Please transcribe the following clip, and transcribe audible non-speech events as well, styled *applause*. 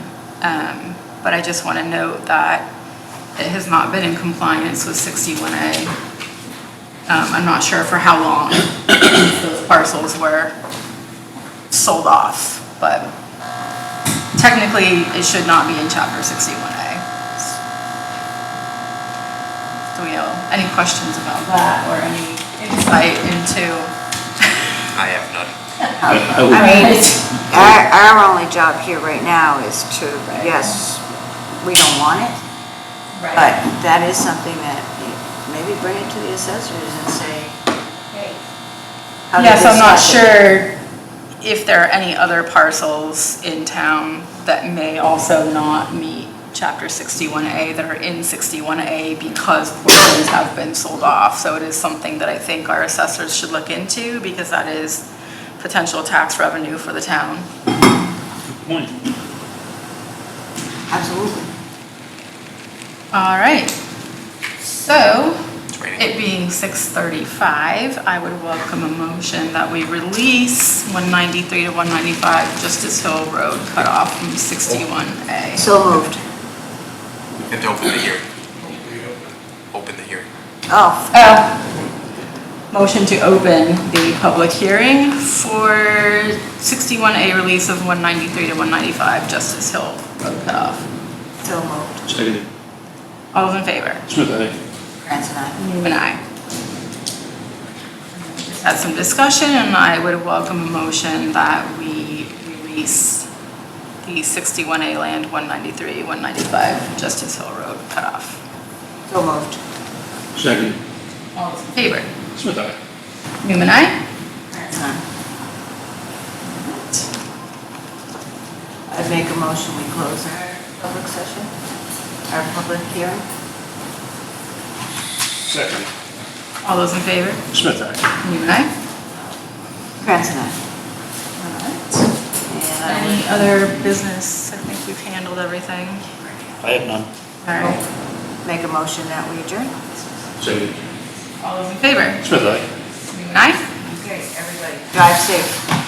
Um, But I just want to note that it has not been in compliance with 61A. Um, I'm not sure for how long *coughs* those parcels were sold off, but technically, it should not be in Chapter 61A. Do we know, any questions about that or any insight into? I have none. I mean, Our, our only job here right now is to, yes, we don't want it, but that is something that maybe bring it to the assessors and say, hey. how did Yes, I'm this not happen? sure if there are any other parcels in town that may also not meet chapter sixty-one A that are in sixty-one A because portions have been sold off. So it is something that I think our assessors should look into because that is potential tax revenue for the town. point. Absolutely. All right. So It's raining. It being 6:35, I would welcome a motion that we release 193 to 195 Justice Hill Road cut off from 61A. So moved. And to open the hearing. Open the hearing. Oh, Uh, Motion to open the public hearing for 61A release of 193 to 195 Justice Hill Road cut off. so moved. Seconded. All those in favor? Smith, aye. Grant's and I. Newman, aye. Had some discussion, and I would welcome a motion that we release the 61A land, 193, 195 Justice Hill Road cutoff. So moved. Seconded. All those in favor? Smith, aye. Newman, aye. Grant's and I. I'd make a motion, we close our public session, our public hearing. Second. All those in favor? Smith, aye. Newman, aye. Grant's and I. And I would- Any other business? I think we've handled everything. I have none. All right. Make a motion that we adjourn. Seconded. All those in favor? Smith, aye. Newman, aye. Okay, everybody. Drive safe.